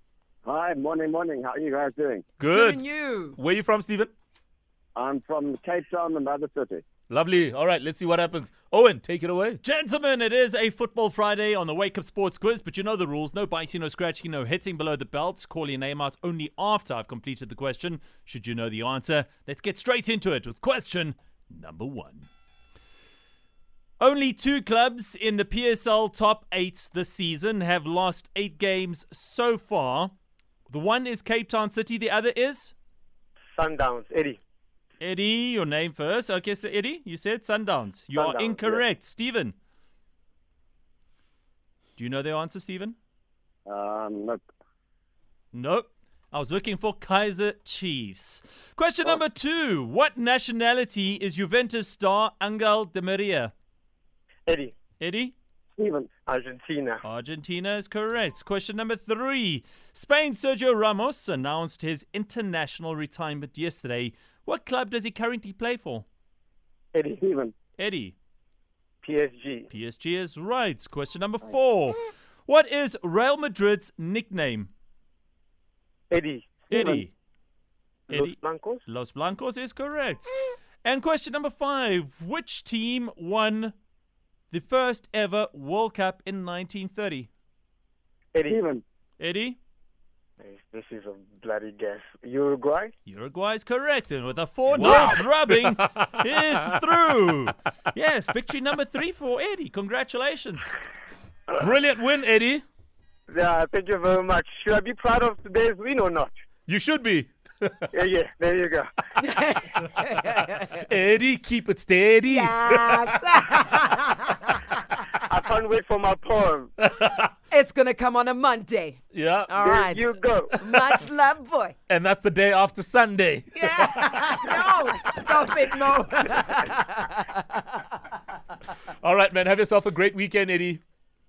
Hi, morning, morning. How are you guys doing? Good. Good. you. Where you from, Steven? I'm from Cape Town, another city. Lovely. All right, let's see what happens. Owen, take it away. Gentlemen, it is a Football Friday on the Wake Up Sports Quiz, but you know the rules. No biting, no scratching, no hitting below the belt. Call your name out only after I've completed the question. Should you know the answer, let's get straight into it with question number one. Only two clubs in the PSL top eight this season have lost eight games so far. The one is Cape Town City, the other is Sundowns, Eddie. Eddie. Your name first. Okay, so Eddie, you said Sundowns. You are Sundowns, incorrect. Stephen. Do you know the answer, Stephen? Um, look, Nope. I was looking for Kaiser Chiefs. Question number two. What nationality is Juventus star Angel Di Maria? Eddie, Eddie? Stephen, Argentina. Argentina is correct. Question number three. Spain's Sergio Ramos announced his international retirement yesterday. What club does he currently play for? Eddie, Stephen, Eddie? PSG. PSG is right. Question number four. What is Real Madrid's nickname? Eddie, Eddie. Los Eddie. Blancos. Los Blancos is correct. And question number five. Which team won the first ever World Cup in 1930? Eddie. Stephen, Eddie? This is a bloody guess. Uruguay. Uruguay is correct. And with a 4 0 drubbing, he is through. Yes, victory number three for Eddie. Congratulations. Brilliant win, Eddie. Yeah, thank you very much. Should I be proud of today's win or not? You should be. Yeah, yeah. There you go. Eddie, keep it steady. Yes. I can't wait for my poem. it's going to come on a Monday. Yeah. All There right. you go. Much love, boy. And that's the day after Sunday. Yeah. no, stop it, Mo. All right, man. Have yourself a great weekend, Eddie.